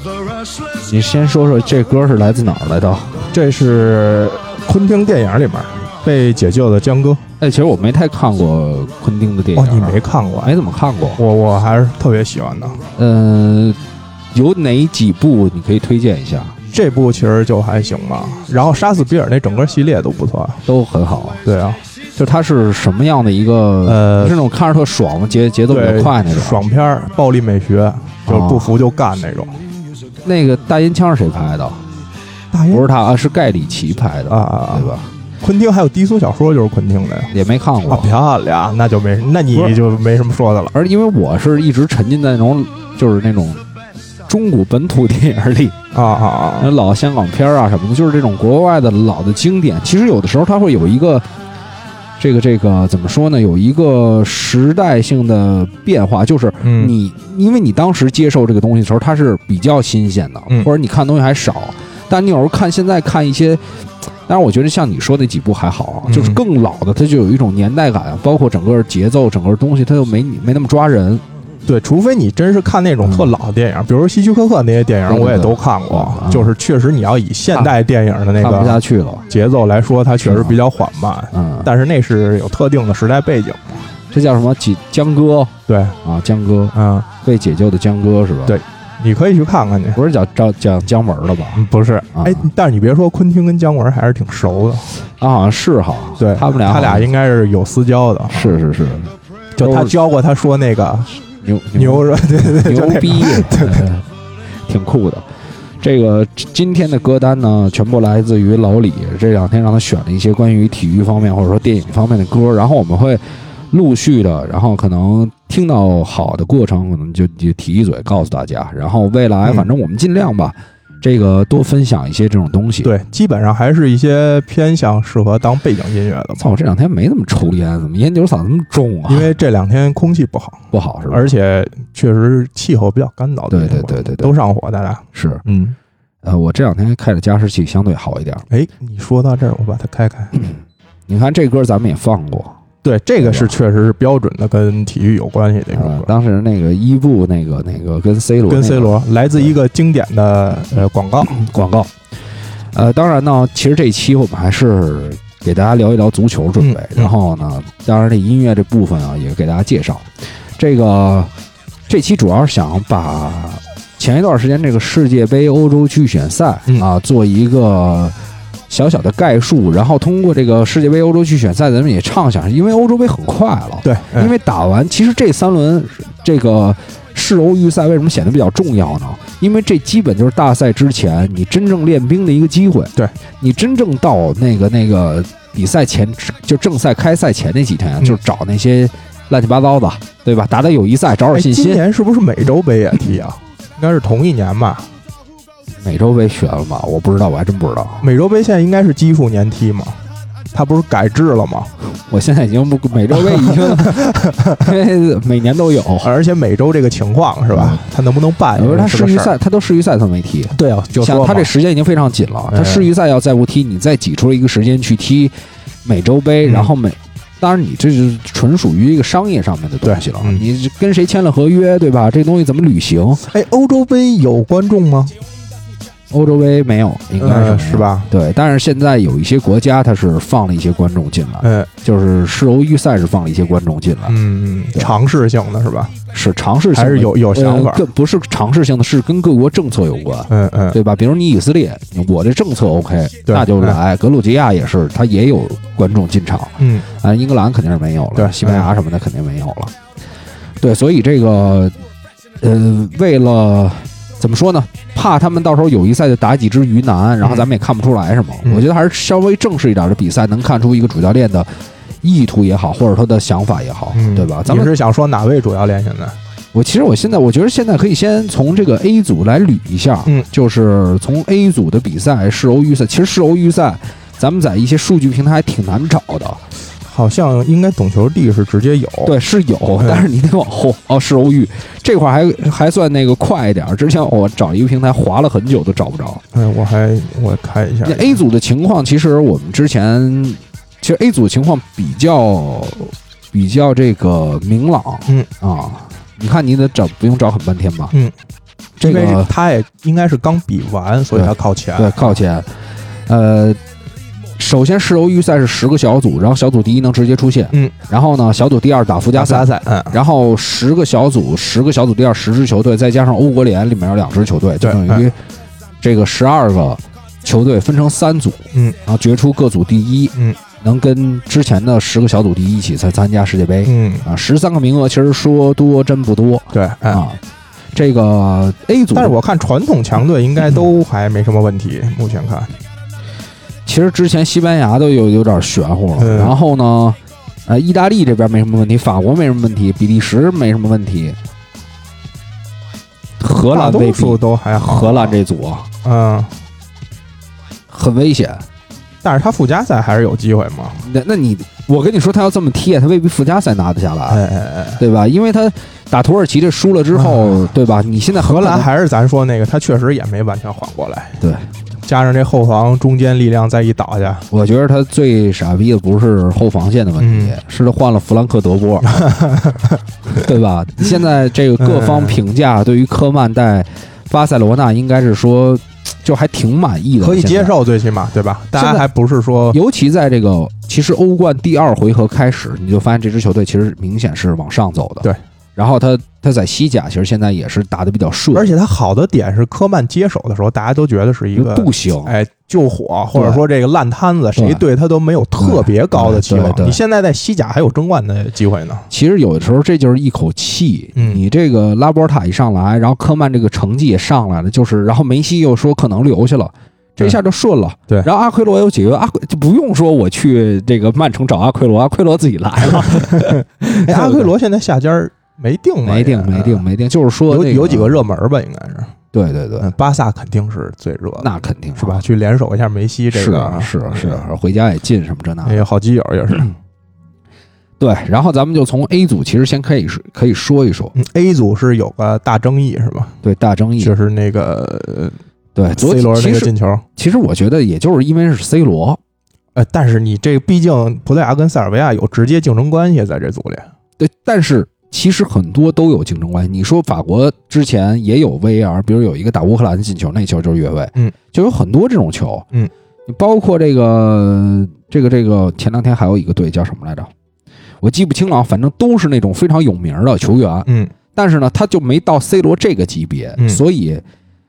你先说说这歌是来自哪儿来的？这是昆汀电影里面被解救的江哥。哎，其实我没太看过昆汀的电影，啊哎哦，你没看过？没怎么看过。我我还是特别喜欢的。嗯、呃，有哪几部你可以推荐一下？这部其实就还行吧。然后杀死比尔那整个系列都不错，啊都很好。对啊。就它是什么样的一个？呃，是那种看着特爽的节节奏比较快那种爽片儿，暴力美学，就是不服就干那种。啊、那个大烟枪是谁拍的？大烟不是他啊，是盖里奇拍的啊，对吧？昆汀还有低俗小说就是昆汀的呀，也没看过。啊、漂亮，那就没，那你就没什么说的了。而因为我是一直沉浸在那种就是那种中古本土电影里啊啊啊，那老香港片啊什么的，就是这种国外的老的经典。其实有的时候它会有一个。这个这个怎么说呢？有一个时代性的变化，就是你、嗯、因为你当时接受这个东西的时候，它是比较新鲜的，嗯、或者你看东西还少。但你有时候看现在看一些，但是我觉得像你说那几部还好，啊嗯、就是更老的，它就有一种年代感，啊包括整个节奏、整个东西，它就没没那么抓人。对，除非你真是看那种特老的电影，嗯、比如希区柯克那些电影，我也都看过。对对对啊就是确实你要以现代电影的那个不下去了节奏来说，它确实比较缓慢。嗯，但是那是有特定的时代背景。这叫什么？江江哥？对啊，江哥，嗯，被解救的江哥是吧？对，你可以去看看去。不是叫叫讲姜文了吧？不是，啊、哎，但是你别说，昆汀跟姜文还是挺熟的。啊，好像是哈，对他们俩，他俩应该是有私交的。是是是，就他教过他说那个。牛牛是 对对对， 牛逼， 对对， 挺酷的。这个今天的歌单呢，全部来自于老李。这两天让他选了一些关于体育方面或者说电影方面的歌，然后我们会陆续的，然后可能听到好的过程，可能就就提一嘴告诉大家。然后未来反正我们尽量吧，嗯、这个多分享一些这种东西。对，基本上还是一些偏向适合当背景音乐的。操，我这两天没怎么抽烟，怎么烟酒嗓子那么重啊？因为这两天空气不好。不好是吧？而且确实气候比较干燥，对对对对对，都上火，大家是嗯，呃，我这两天开的加湿器相对好一点。哎，你说到这儿，我把它开开。嗯你看这歌咱们也放过，对，这个是确实是标准的跟体育有关系的一个歌。呃当时那个伊布那个啊那个跟 C 罗跟 C 罗来自一个经典的呃广告广告。呃，当然呢，其实这一期我们还是给大家聊一聊足球准备，然后呢，当然这音乐这部分啊也给大家介绍。这个这期主要是想把前一段时间这个世界杯欧洲区选赛、嗯、啊做一个小小的概述，然后通过这个世界杯欧洲区选赛，咱们也畅想，因为欧洲杯很快了，对，哎嗯、因为打完其实这三轮这个世欧预赛为什么显得比较重要呢？因为这基本就是大赛之前你真正练兵的一个机会，对你真正到那个那个比赛前就正赛开赛前那几天，啊嗯、就找那些。乱七八糟的，对吧？打打友谊赛，找找信心。哎今年是不是美洲杯也踢啊？应该是同一年吧。美洲杯悬了吗？我不知道，我还真不知 道。美洲杯现在应该是基数年踢吗？它不是改制了吗？我现在已经不美洲杯 已经，因为每年都有，而且美洲这个情况是嗯吧？它能不能办？因为它世预赛，它都世预赛，它没踢。对啊，就哎像它这时间已经非常紧了，它世预赛要再不踢，你再挤出一个时间去踢美洲杯，嗯、然后美。当然，你这是纯属于一个商业上面的东西了。嗯、你跟谁签了合约，对吧？这东西怎么履行？哎，欧洲杯有观众吗？欧洲杯没有，应该是、嗯、是吧？对，但是现在有一些国家它是放了一些观众进来，嗯，就是世欧预赛是放了一些观众进来，嗯，尝试性的是吧？是尝试还是有有想法？呃、不是尝试性的，是跟各国政策有关，嗯嗯，嗯对吧？比如你以色列，我这政策 OK，那就来。格鲁吉亚也是，它也有观众进场，嗯。啊，英格兰肯定是没有了，对，嗯西班牙什么的肯定没有了，对，所以这个，呃，为了怎么说呢？怕他们到时候友谊赛就打几只鱼腩，然后咱们也看不出来什么。嗯我觉得还是稍微正式一点的比赛，能看出一个主教练的意图也好，或者他的想法也好，嗯，对吧？咱你们是想说哪位主教练现在？我其实我现在我觉得现在可以先从这个 A 组来捋一下，嗯就是从 A 组的比赛世欧预赛，其实世欧预赛咱们在一些数据平台还挺难找哦的，好像应该懂球帝是直接有，对，是有，嗯但是你得往后哦，世欧预这块儿还还算那个快一点儿，之前我找一个平台划了很久都找不着。嗯，我还我看一下那 A 组的情况，其实我们之前其实 A 组情况比较比较这个明朗，嗯啊，你看你得找不用找很半天吧，嗯，这因为个他也应该是刚比完，所以他靠前。对靠前，呃。首先，世欧预赛是十个小组，然后小组第一能直接出线，嗯，然后呢，小组第二打附加加赛赛，赛，嗯，然后十个小组，十个小组第二十支球队，再加上欧国联里面有两支球队，就对哎等于这个十二个球队分成三组，嗯然后决出各组第一，嗯，能跟之前的十个小组第一一起参参加世界杯、嗯，啊，十三个名额其实说多真不多对，嗯。啊。这个 A 组，但是我看传统强队应该嗯都还没什么问题，目前看，其实之前西班牙都有有点玄乎了，嗯然后呢，呃，意大利这边没什么问题，法国没什么问题，比利时没什么问题，荷大兰多未必数。都还好。荷兰，这组啊嗯，很危险。但是他附加赛还是有机会嘛？那那你，我跟你说，他要这么踢，他未必附加赛拿得下来，哎哎哎，对吧？因为他打土耳其这输了之后，对吧？你现在荷荷兰兰还是咱说那个，他确实也没完全缓过来。对，加上这后防中间力量再一倒下，我觉得他最傻逼的不是后防线的问嗯题，是他换了弗兰克德 波尔，对吧？现在这个各方评价对于科曼带巴塞罗那应该是说，就还挺满意的，可以现在接。受，最起码对吧？大现家在还不是说尤其在这个其实欧冠第二回合开始，你就发现这支球队其实明显是往上走的。对，然后他他在西甲其实现在也是打得比较顺，而且他好的点是科曼接手的时候，大家都觉得是一个不行。哎救火，或者说这个烂摊子，对谁对他都没有特别高的期对望对。对你现在在西甲还有争冠的机会呢，其实有的时候这就是一口气，嗯你这个拉波尔塔一上来，然后科曼这个成绩也上来了，就是然后梅西又说可能留下了。这一下就顺了，对然后阿奎罗有几个阿奎就不用说我去这个曼城找阿奎罗，阿奎罗自己来了，哎，阿奎罗现在下家儿 没定吧？没定也嗯没定，没定，就是说有那有几个，热门儿吧，应该是。对对对，嗯，巴萨肯定是最热的，那肯定啊是吧？？去联手一下梅西这是个啊啊，是啊是啊，回家也近什么这那哎的。呦，好基友也是。对，然后咱们就从 A 组，其实先可以是可以说一说嗯，A 组是有个大争议是吧？对大争议，就是那个对昨 C 罗那嗯呃其个实进球。其实我觉得也就是因为是 C 罗，呃，但是你这毕竟葡萄牙跟塞尔维亚有直接竞争关系，在这组里，对，但是其实很多都有竞争关系。你说法国之前也有 VAR，比如有一个打乌克兰的进球，那球就是越位，嗯，就有很多这种球，嗯，包括这个这个这个前两天还有一个队叫什么来着？我记不清了，反正都是那种非常有名的球员，嗯，但是呢，他就没到 C 罗这个级别，嗯所以